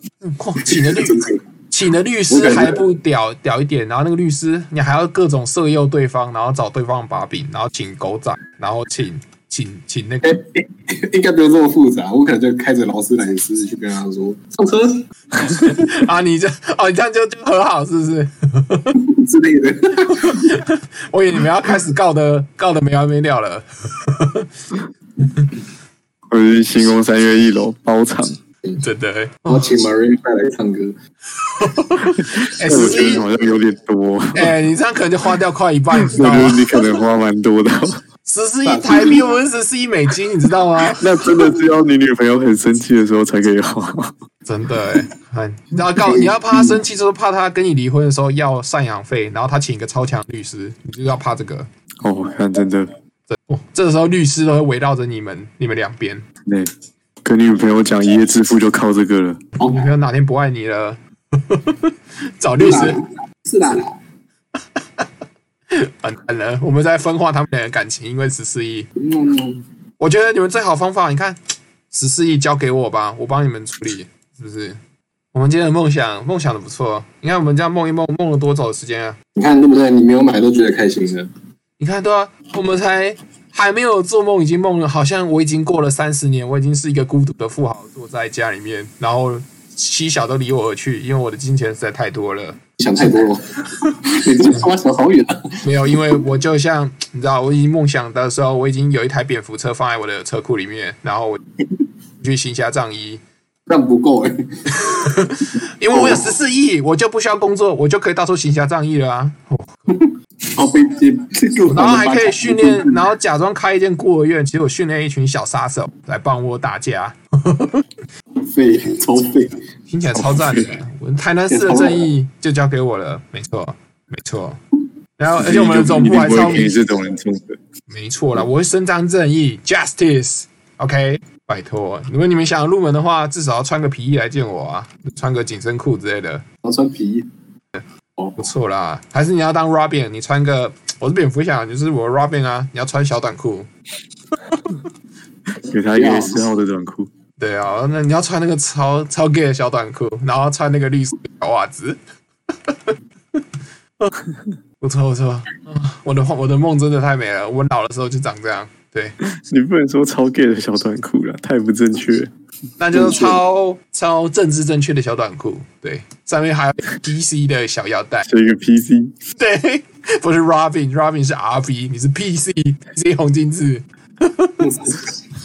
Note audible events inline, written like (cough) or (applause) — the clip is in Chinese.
哇 (laughs) 请 (laughs) 的律真的请的律我师感觉还不屌屌一点，然后那个律师你还要各种色诱对方，然后找对方把柄，然后请狗仔，然后请请请那个哎、哎应该不用这么复杂，我可能就开着劳斯莱斯去跟他说上车啊，你这哦，你这样就就和好是不是？ (laughs) 之类 (laughs) 的。我以为你们要开始告的，告的没完没了了。我是星光三月一楼包场，真的、欸，然后请 Marie 快来唱歌，哎、但我十觉四亿得，好像有点多，哎，你这样可能就花掉快一半，你知我道觉得吗？你可能花蛮 (laughs) 多的。十四亿台币，我们十四亿美金，你知道吗？那真的是要你女朋友很生气的时候才可以花。真的、欸，哎，你要告，你要怕他生气，就是怕他跟你离婚的时候要赡养费，然后他请一个超强律师，你就要怕这个。哦，看真的，哦，这个时候律师都会围绕着你们，你们两边。对，跟你女朋友讲一夜致富就靠这个了。女哦朋友哪天不爱你了， (laughs) 找律师啊是啦，完蛋了。我们在分化他们两个感情，因为十四亿。嗯，我觉得你们最好方法，你看十四亿交给我吧，我帮你们处理，是不是？我们今天的梦想，梦想的不错。你看我们这样梦一梦，梦了多久的时间啊？你看对不对？你没有买都觉得开心的，你看，对啊，我们才还没有做梦，已经梦了，好像我已经过了三十年，我已经是一个孤独的富豪，坐在家里面，然后妻小都离我而去，因为我的金钱实在太多了。你想太多 (laughs) 了，你这个他妈想好远啊！没有，因为我就像你知道，我已经梦想的时候，我已经有一台蝙蝠车放在我的车库里面，然后我去行侠仗义，但不够哎、因为我有十四亿，我就不需要工作，我就可以到处行侠仗义了啊！然后被被，然哦后还可以训练，然后假装开一间孤儿院，其实我训练一群小杀手来帮我打架，费超费，听起来超赞的。我们台南市的正义就交给我了，没错，没错。然后，而且我们的总部还一定超不会给明，这种人中的。没错了，我会伸张正义，justice，OK，、拜托，如果你们想要入门的话，至少要穿个皮衣来见我啊，穿个紧身裤之类的。然后穿皮衣，不错啦，还是你要当 Robin，你穿个我是蝙蝠侠，就是我 Robin 啊，你要穿小短裤， (laughs) 给他一个四号的短裤，对啊，那你要穿那个超超 gay 的小短裤，然后穿那个绿色的小袜子。 (laughs) 不错不错，啊我的我的梦真的太美了，我老的时候就长这样。对，你不能说超 gay 的小短裤了，太不正确。那就是超超政治正确的小短裤，对，上面还有 PC 的小腰带，这个 PC 对，不是 Robin，Robin 是 RB，你是 PC，PC 红金字，